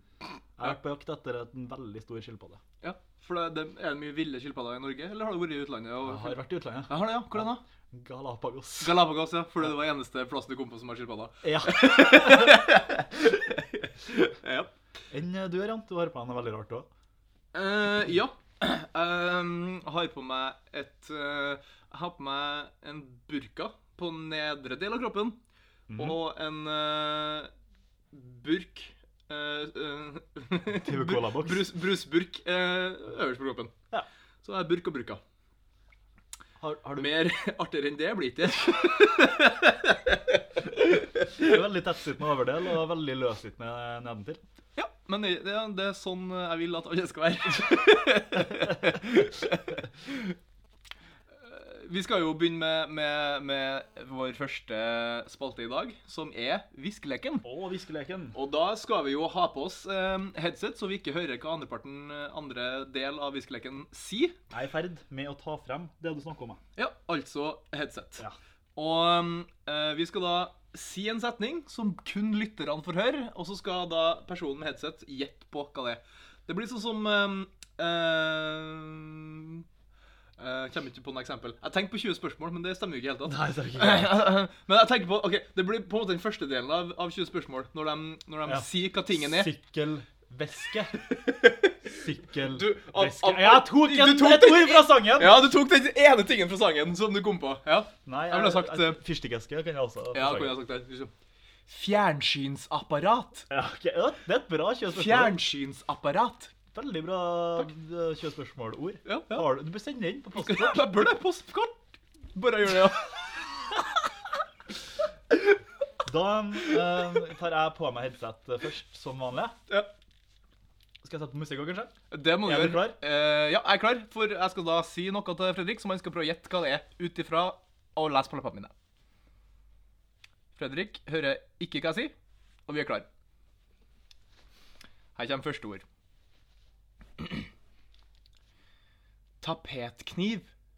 Jeg har vært på jakt etter et- en veldig stor skilpadde. Ja, for det, det, Er det mye ville skilpadder i Norge, eller har du vært i utlandet? Og, Jeg har vært i utlandet. Jeg har det, ja. Hvordan da? Galapagos. Galapagos, ja. For det var eneste plassen du kom på som har skilpadder. Ja. ja. Enn eh, du, Rant, du har på deg noe veldig rart òg. Eh, ja. Um, har på meg et eh, Jeg har på meg en burka på nedre del av kroppen. Mm. Og en eh, burk eh, eh, Til colaboks. brus, Brusburk eh, øverst på kroppen. Ja. Så det er burk og burka. Har, har du Mer artigere enn det blir det ikke. Det er Veldig tettsittende overdel og veldig løssittende eh, nedentil. Ja, men det, det, det er sånn jeg vil at alle skal være. Eh, Vi skal jo begynne med, med, med vår første spalte i dag, som er Viskeleken. Og viskeleken. Og da skal vi jo ha på oss eh, headset, så vi ikke hører hva andreparten, eh, andre del av viskeleken sier. Jeg er i ferd med å ta frem det du snakker om. jeg. Ja, altså headset. Ja. Og eh, vi skal da si en setning som kun lytterne får høre, og så skal da personen med headset gjette på hva det er. Det blir sånn som eh, eh, eh, Kommer ikke på noe eksempel. Jeg tenkte på 20 spørsmål, men det stemmer jo ikke i det hele tatt. Nei, det er ikke greit. Men jeg tenker på, ok, det blir på en måte den første delen av, av 20 spørsmål, når de, når de Ja. sier hva tingen er. Sykkelveske. Du, av- Sykkelveske av- Jeg tok, en, Du tok et den- ord fra sangen! Ja, du tok den ene tingen fra sangen som du kom på. Ja, Nei, Jeg ville sagt, jeg- eh, Fyrstikkeske kan jeg også. ja kunne jeg sagt det. Liksom. Fjernsynsapparat. Ja, ok, ja, det er et bra kjøspørsmål. Fjernsynsapparat. Veldig bra eh, kjøspørsmålord. Ja, ja. Har Du du bør sende inn på postkort. Jeg bør det postkort. Bare gjør det, ja. Da eh, tar jeg på meg headset først, som vanlig. ja. Skal jeg sette på musikk òg, kanskje? Det må vi Er gjøre. du klar? Eh, ja, jeg er klar. For jeg skal da si noe til Fredrik, som han skal prøve å gjette hva det er, ut ifra å lese på leppene mine. Fredrik hører ikke hva jeg sier, og vi er klar. Her kommer første ord. Tapetkniv.